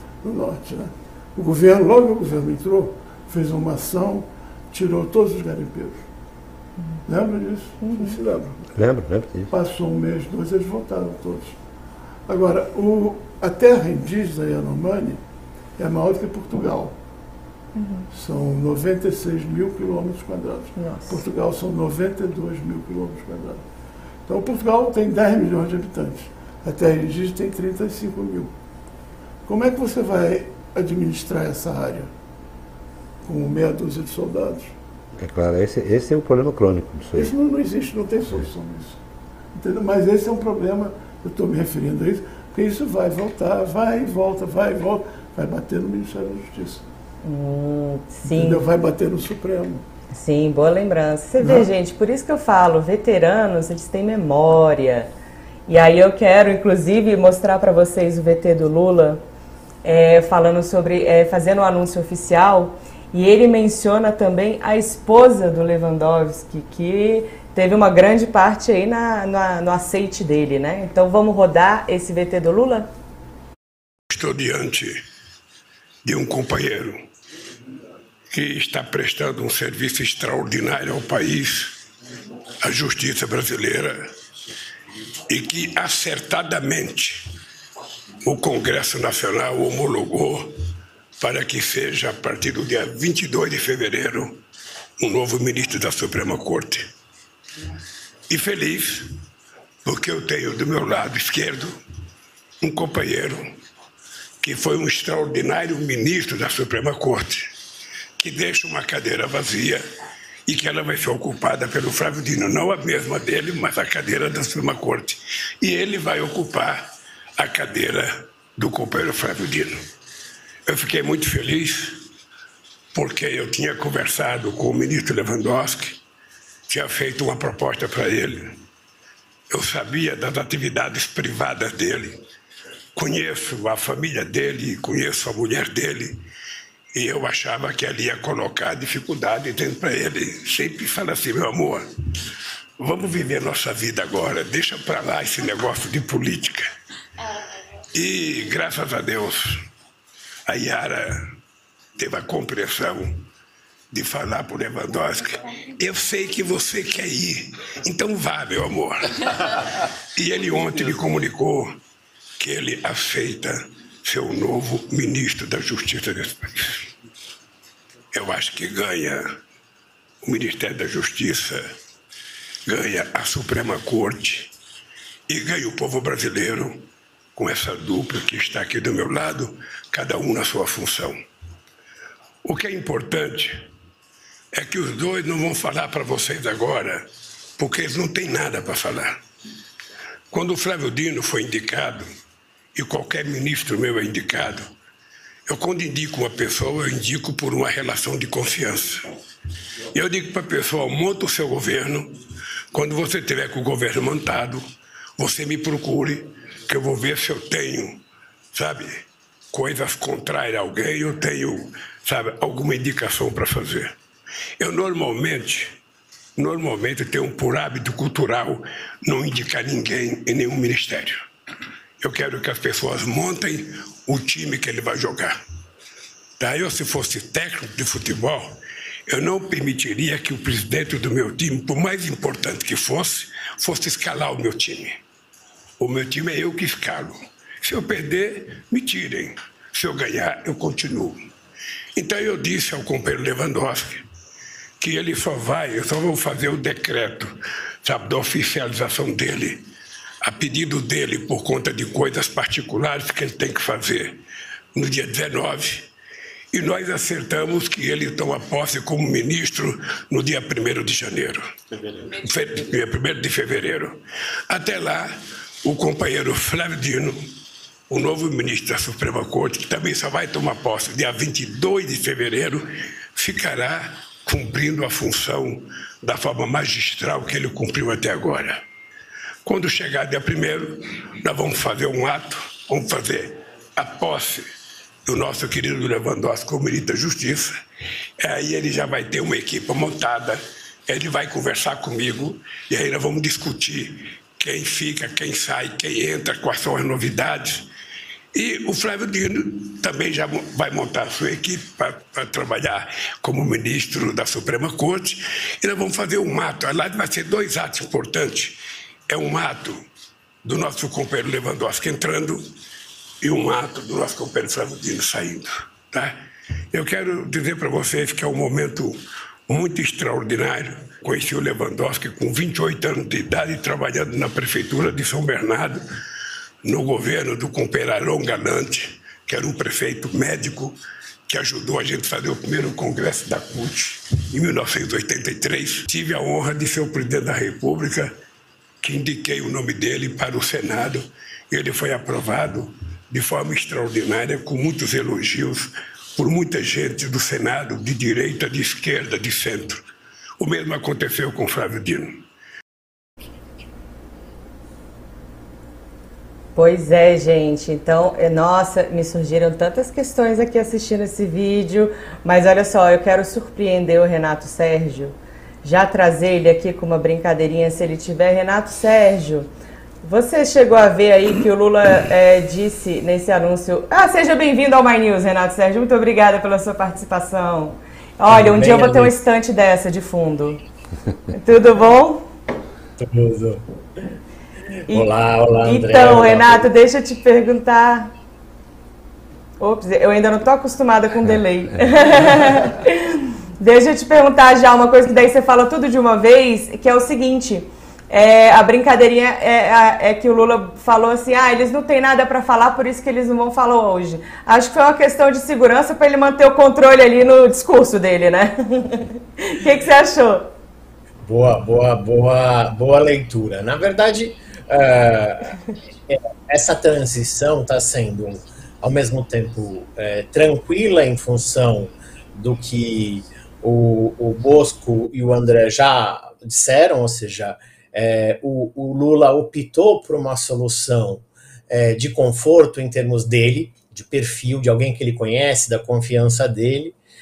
no norte. Né? O governo, logo que o governo entrou, fez uma ação, tirou todos os garimpeiros. Lembra disso? Não se lembra? Lembro, lembro disso. Passou um mês, dois, eles voltaram todos. Agora, o, a terra indígena Yanomami é maior do que Portugal. São 96 mil quilômetros quadrados. Portugal são 92 mil quilômetros quadrados. Então, Portugal tem 10 milhões de habitantes. A terra indígena tem 35 mil. Como é que você vai administrar essa área? Com meia dúzia de soldados? É claro, esse, esse é o problema crônico disso aí. Isso não, não existe, não tem solução nisso. Entendeu? Mas esse é um problema, eu estou me referindo a isso, porque isso vai voltar, vai e volta, vai e volta, vai bater no Ministério da Justiça. Hum, sim. Entendeu? Vai bater no Supremo. Sim, boa lembrança. Você Não. vê, gente, por isso que eu falo, veteranos, eles têm memória. E aí eu quero, inclusive, mostrar para vocês o VT do Lula, é, falando sobre, é, fazendo um anúncio oficial, e ele menciona também a esposa do Lewandowski, que teve uma grande parte aí na, na- no aceite dele, né? Então vamos rodar esse VT do Lula? Estou diante de um companheiro que está prestando um serviço extraordinário ao país, à justiça brasileira, e que acertadamente o Congresso Nacional homologou para que seja, a partir do dia 22 de fevereiro, um novo ministro da Suprema Corte. E feliz, porque eu tenho do meu lado esquerdo um companheiro que foi um extraordinário ministro da Suprema Corte, que deixa uma cadeira vazia e que ela vai ser ocupada pelo Flávio Dino, não a mesma dele, mas a cadeira da Suprema Corte. E ele vai ocupar a cadeira do companheiro Flávio Dino. Eu fiquei muito feliz porque eu tinha conversado com o ministro Lewandowski, tinha feito uma proposta para ele. Eu sabia das atividades privadas dele, conheço a família dele, conheço a mulher dele, e eu achava que ele ia colocar dificuldade dentro para ele. Sempre fala assim, meu amor, vamos viver nossa vida agora, deixa para lá esse negócio de política. E graças a Deus, a Yara teve a compreensão de falar para o Lewandowski, eu sei que você quer ir, então vá, meu amor. E ele ontem me comunicou que ele aceita ser o novo ministro da Justiça desse país. Eu acho que ganha o Ministério da Justiça, ganha a Suprema Corte e ganha o povo brasileiro com essa dupla que está aqui do meu lado, cada um na sua função. O que é importante é que os dois não vão falar para vocês agora, porque eles não têm nada para falar. Quando o Flávio Dino foi indicado, e qualquer ministro meu é indicado, eu quando indico uma pessoa, eu indico por uma relação de confiança. Eu digo para a pessoa, monta o seu governo, quando você tiver com o governo montado, você me procure, que eu vou ver se eu tenho, sabe, coisas contrárias a alguém, eu tenho, sabe, alguma indicação para fazer. Eu normalmente, normalmente tenho por hábito cultural não indicar ninguém em nenhum ministério. Eu quero que as pessoas montem o time que ele vai jogar. Tá? Eu, se fosse técnico de futebol, eu não permitiria que o presidente do meu time, por mais importante que fosse, fosse escalar o meu time. O meu time é eu que escalo. Se eu perder, me tirem. Se eu ganhar, eu continuo. Então eu disse ao companheiro Lewandowski que ele só vai, eu só vou fazer o decreto, sabe, da oficialização dele, a pedido dele por conta de coisas particulares que ele tem que fazer no dia 19. E nós acertamos que ele toma posse como ministro no dia 1 de janeiro. Fe- Dia 1 de fevereiro. Até lá, o companheiro Flávio Dino, o novo ministro da Suprema Corte, que também só vai tomar posse dia 22 de fevereiro, ficará cumprindo a função da forma magistral que ele cumpriu até agora. Quando chegar dia primeiro, nós vamos fazer um ato, vamos fazer a posse do nosso querido Lewandowski como ministro da Justiça. Aí ele já vai ter uma equipe montada, ele vai conversar comigo e aí nós vamos discutir quem fica, quem sai, quem entra, quais são as novidades. E o Flávio Dino também já vai montar a sua equipe para trabalhar como ministro da Suprema Corte. E nós vamos fazer um ato. Aliás, vai ser dois atos importantes. É um ato do nosso companheiro Lewandowski entrando e um ato do nosso companheiro Flávio Dino saindo. Tá? Eu quero dizer para vocês que é um momento muito extraordinário. Conheci o Lewandowski com 28 anos de idade, trabalhando na prefeitura de São Bernardo no governo do companheiro Galante, que era um prefeito médico que ajudou a gente a fazer o primeiro congresso da CUT em 1983. Tive a honra de ser o presidente da República que indiquei o nome dele para o Senado. Ele foi aprovado de forma extraordinária, com muitos elogios por muita gente do Senado, de direita, de esquerda, de centro. O mesmo aconteceu com Flávio Dino. Pois é, gente. Então, é, nossa, me surgiram tantas questões aqui assistindo esse vídeo, mas olha só, eu quero surpreender o Renato Sérgio, já trazer ele aqui com uma brincadeirinha se ele tiver. Renato Sérgio, você chegou a ver aí que o Lula é, disse nesse anúncio. Ah, seja bem-vindo ao My News, Renato Sérgio. Muito obrigada pela sua participação. Olha, um dia eu vou ter um estante dessa de fundo. Tudo bom? Tudo. Olá, olá, André. Então, olá, Renato, deixa eu te perguntar. Ops, eu ainda não estou acostumada com delay. deixa eu te perguntar já uma coisa que daí você fala tudo de uma vez, que é o seguinte. É, a brincadeirinha é, é, que o Lula falou assim: ah, eles não têm nada para falar, por isso que eles não vão falar hoje. Acho que foi uma questão de segurança para ele manter o controle ali no discurso dele, né? O que, que, você achou? Boa, boa, boa, boa leitura. Na verdade, uh, essa transição está sendo, ao mesmo tempo, é, tranquila em função do que o, o Bosco e o André já disseram, ou seja, é, o, o, Lula optou por uma solução é, de conforto em termos dele, de perfil, de alguém que ele conhece, da confiança dele.